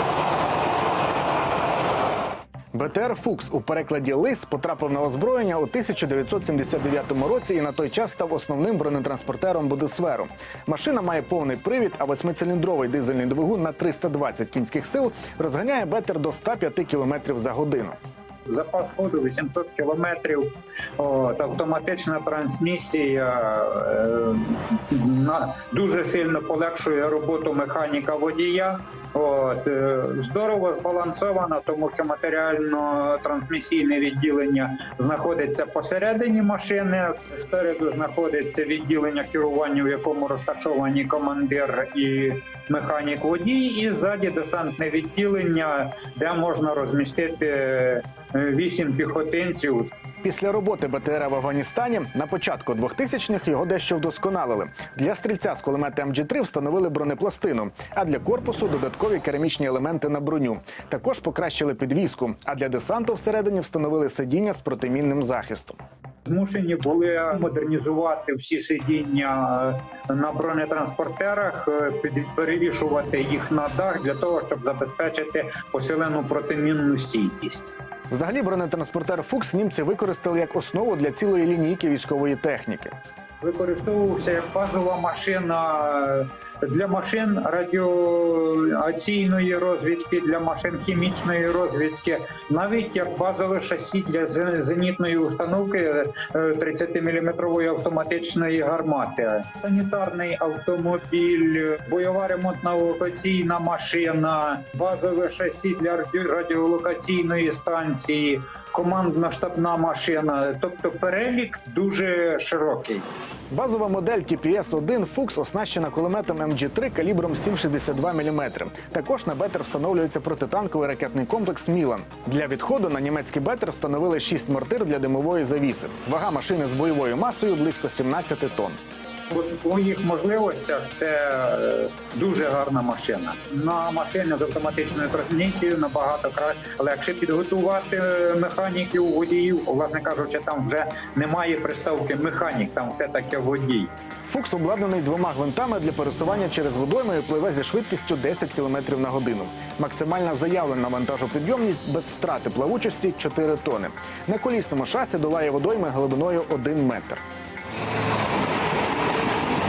БТР Фукс у перекладі Лис потрапив на озброєння у 1979 році і на той час став основним бронетранспортером Будесверу. Машина має повний привід, а восьмициліндровий дизельний двигун на 320 кінських сил розганяє бетер до 105 км за годину. Запас ходу 800 кілометрів, от, автоматична трансмісія е, на, дуже сильно полегшує роботу механіка водія. От, е, здорово збалансована, тому що матеріально-трансмісійне відділення знаходиться посередині машини. Спереду знаходиться відділення керування, в якому розташовані командир і механік водій, і ззаді десантне відділення, де можна розмістити е, вісім піхотинців. Після роботи БТР в Афганістані на початку 2000-х його дещо вдосконалили. Для стрільця з кулемета МГ-3 встановили бронепластину, а для корпусу додаткові керамічні елементи на броню. Також покращили підвіску, а для десанту всередині встановили сидіння з протимінним захистом. Змушені були модернізувати всі сидіння е, на бронетранспортерах, е, перевішувати їх на дах для того, щоб забезпечити посилену протимінну стійкість. Взагалі, бронетранспортер Фукс німці використали як основу для цілої лінійки військової техніки. Використовувався як базова машина е, для машин радіаційної розвідки, для машин хімічної розвідки, навіть як базове шасі для зенітної установки 30-мм автоматичної гармати, санітарний автомобіль, бойова ремонтна евакуаційна машина, базове шасі для раді- радіолокаційної станції, командна штабна машина. Тобто перелік дуже широкий. Базова модель TPS-1 Фукс оснащена кулеметом MG3 калібром 7,62 мм. Також на бетер встановлюється протитанковий ракетний комплекс Мілан. Для відходу на німецький бетер встановили 6 мортир для димової завіси. Вага машини з бойовою масою близько 17 тонн. У своїх можливостях це е, дуже гарна машина. На машини з автоматичною трансмісією набагато краще. Але якщо підготувати е, механіків, водіїв, власне кажучи, там вже немає приставки механік, там все таки водій. Фукс обладнаний двома гвинтами для пересування через водойми і пливе зі швидкістю 10 км на годину. Максимальна заявлена вантажопідйомність без втрати плавучості 4 тони. На колісному шасі долає водойми глибиною 1 метр.